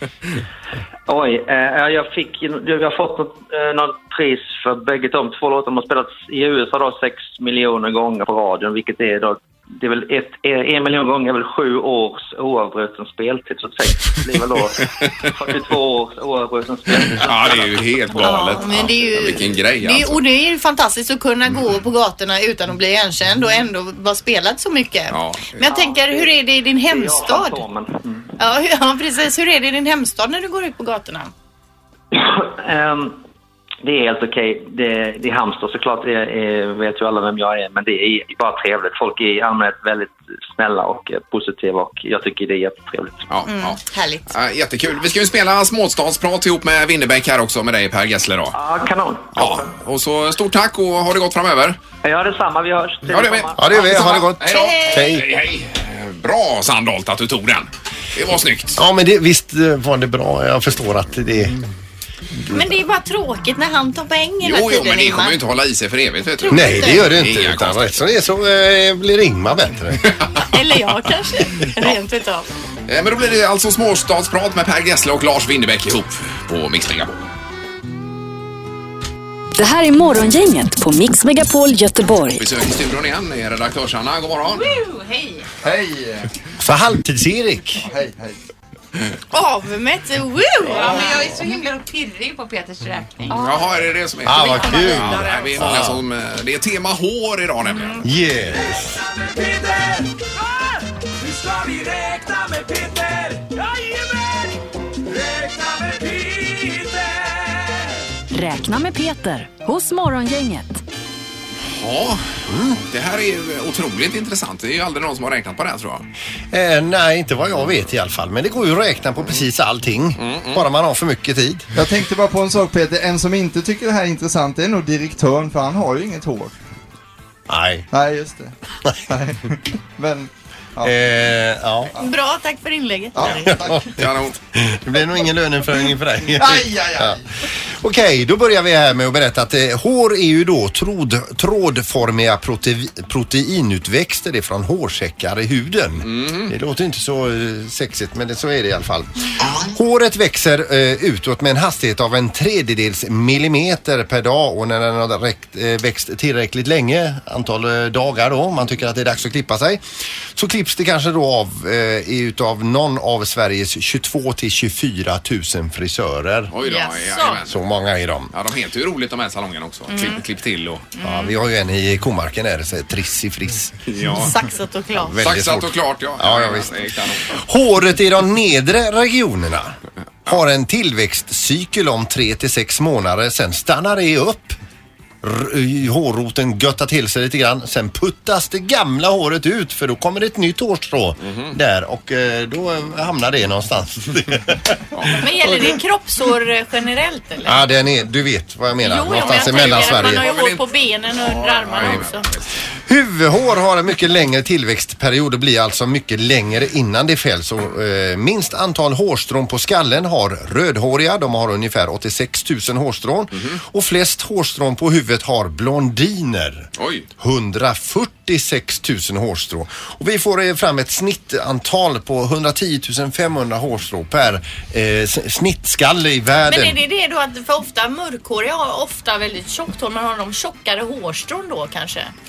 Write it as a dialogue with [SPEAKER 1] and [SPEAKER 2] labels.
[SPEAKER 1] Oj, eh, jag fick, jag har fått något, eh, något pris för bägge de två låtarna. De har spelats i USA då 6 miljoner gånger på radion, vilket är då, det är väl ett, eh, en miljon gånger är väl sju års oavbruten speltid, så sex blir väl då 42 års oavbruten speltid.
[SPEAKER 2] Ja, det är ju helt galet.
[SPEAKER 3] Ja, men det är ju-
[SPEAKER 2] Ja, Vilken grej
[SPEAKER 3] Det,
[SPEAKER 2] alltså.
[SPEAKER 3] och det är ju fantastiskt att kunna gå på gatorna utan att bli igenkänd och ändå vara spelat så mycket. Men jag tänker, hur är det i din hemstad? Ja, hur- ja, precis. Hur är det i din hemstad när du går ut på gatorna?
[SPEAKER 1] Ehm, det är helt okej. Det, det är Halmstad såklart, det är, eh, vet ju alla vem jag är, men det är bara trevligt. Folk är i allmänhet väldigt snälla och eh, positiva och jag tycker det är jättetrevligt.
[SPEAKER 2] Ja, ja.
[SPEAKER 3] Härligt.
[SPEAKER 2] Ja, jättekul. Vi ska ju spela småstadsprat ihop med Winnerbäck här också med dig Per Gessle då.
[SPEAKER 1] Ja, kanon.
[SPEAKER 2] Ja, och så stort tack och ha det gott framöver.
[SPEAKER 1] Ja, detsamma. Vi hörs.
[SPEAKER 2] Ja, det är vi.
[SPEAKER 4] Ja, det är vi. Ha det gott.
[SPEAKER 2] Hej då.
[SPEAKER 4] Hej.
[SPEAKER 2] Hej, hej. Bra Sandholt att du tog den. Det var snyggt.
[SPEAKER 4] Ja, men det, visst eh, var det bra. Jag förstår att det...
[SPEAKER 3] Men det är bara tråkigt när han tar poäng hela
[SPEAKER 2] Jo, jo,
[SPEAKER 3] tiden,
[SPEAKER 2] men det
[SPEAKER 3] Ingmar.
[SPEAKER 2] kommer ju inte hålla i sig för evigt vet du.
[SPEAKER 4] Nej, det gör det
[SPEAKER 2] Inga
[SPEAKER 4] inte. Utan
[SPEAKER 2] konstigheter.
[SPEAKER 4] rätt som det är så eh, blir Ingmar bättre.
[SPEAKER 3] Eller jag kanske, rent utav.
[SPEAKER 2] Eh, Men då blir det alltså småstadsprat med Per Gessle och Lars Winnerbäck ihop på Mix Megapol.
[SPEAKER 5] Det här är Morgongänget på Mix Megapol Göteborg.
[SPEAKER 2] Besök i studion igen är redaktörs-Anna. God morgon.
[SPEAKER 6] Oh,
[SPEAKER 3] Hej!
[SPEAKER 7] Hej!
[SPEAKER 4] Så halvtids-Erik.
[SPEAKER 7] Hej, hej.
[SPEAKER 3] Avmätt, woo!
[SPEAKER 6] Ja, men jag är så himla pirrig på Peters räkning.
[SPEAKER 2] Jaha, är det det som är?
[SPEAKER 4] Ah, vad kul.
[SPEAKER 2] Ja, nej, vi är många
[SPEAKER 4] Ah.
[SPEAKER 2] som, eh, det är tema hår idag nämligen.
[SPEAKER 4] Yes.
[SPEAKER 8] Peter! Nu ska vi räkna med Peter! Jajamän! Räkna med Peter!
[SPEAKER 5] Räkna med Peter hos Morgongänget.
[SPEAKER 2] Ja, mm, det här är ju otroligt intressant. Det är ju aldrig någon som har räknat på det här tror jag.
[SPEAKER 4] Eh, nej, inte vad jag vet i alla fall. Men det går ju att räkna på precis allting.
[SPEAKER 2] Mm,
[SPEAKER 4] Bara man har för mycket tid.
[SPEAKER 7] Jag tänkte bara på en sak Peter, en som inte tycker det här är intressant är nog direktören för han har ju inget hår.
[SPEAKER 4] Nej.
[SPEAKER 7] Nej, just det. Nej. Men, ja.
[SPEAKER 4] Eh, ja.
[SPEAKER 3] Bra, tack för inlägget.
[SPEAKER 4] Det blir nog ingen löneförhöjning för dig.
[SPEAKER 3] Aj, aj, aj.
[SPEAKER 4] Ja. Okej, då börjar vi här med att berätta att eh, hår är ju då tråd, trådformiga prote- proteinutväxter ifrån hårsäckar i huden. Det låter inte så eh, sexigt men det, så är det i alla fall. Håret växer eh, utåt med en hastighet av en tredjedels millimeter per dag och när den har räckt, eh, växt tillräckligt länge, antal eh, dagar då, om man tycker att det är dags att klippa sig, så klipps det kanske då av eh, utav någon av Sveriges 22 till 24 000 frisörer.
[SPEAKER 2] Oj då, Jaså. jajamän.
[SPEAKER 4] Så många är de.
[SPEAKER 2] Ja, de heter ju roligt de här salongerna också.
[SPEAKER 3] Mm.
[SPEAKER 2] Klipp, klipp till och...
[SPEAKER 4] Ja, vi har ju en i komarken där, så här, Trissi Friss.
[SPEAKER 3] Saxat och klart.
[SPEAKER 4] Väldigt
[SPEAKER 2] Saxat
[SPEAKER 4] svårt.
[SPEAKER 2] och klart, ja.
[SPEAKER 4] Ja, ja, visst.
[SPEAKER 2] Det är kanon.
[SPEAKER 4] Håret i de nedre regionerna har en tillväxtcykel om 3 till 6 månader, sen stannar det upp. R- hårroten göttar till sig lite grann, sen puttas det gamla håret ut för då kommer det ett nytt hårstrå där och eh, då hamnar det någonstans.
[SPEAKER 3] Men gäller det kroppshår eh, generellt eller?
[SPEAKER 4] ja, den är, du vet vad jag menar.
[SPEAKER 3] Jo, jo, men jag
[SPEAKER 4] någonstans
[SPEAKER 3] tänker
[SPEAKER 4] i
[SPEAKER 3] att
[SPEAKER 4] Mellansverige.
[SPEAKER 3] Man har ju hår på benen och under armarna också.
[SPEAKER 4] Huvudhår har en mycket längre tillväxtperiod och blir alltså mycket längre innan det fälls. Och, eh, minst antal hårstrån på skallen har rödhåriga. De har ungefär 86 000 hårstrån. Och flest hårstrån på huvudet har blondiner. 146 000 hårstrån. Och vi får eh, fram ett snittantal på 110 500 hårstrån per eh, s- snittskalle i världen.
[SPEAKER 3] Men är det det då att för ofta mörkhåriga har ofta väldigt tjockt hår men har de tjockare hårstrån då kanske?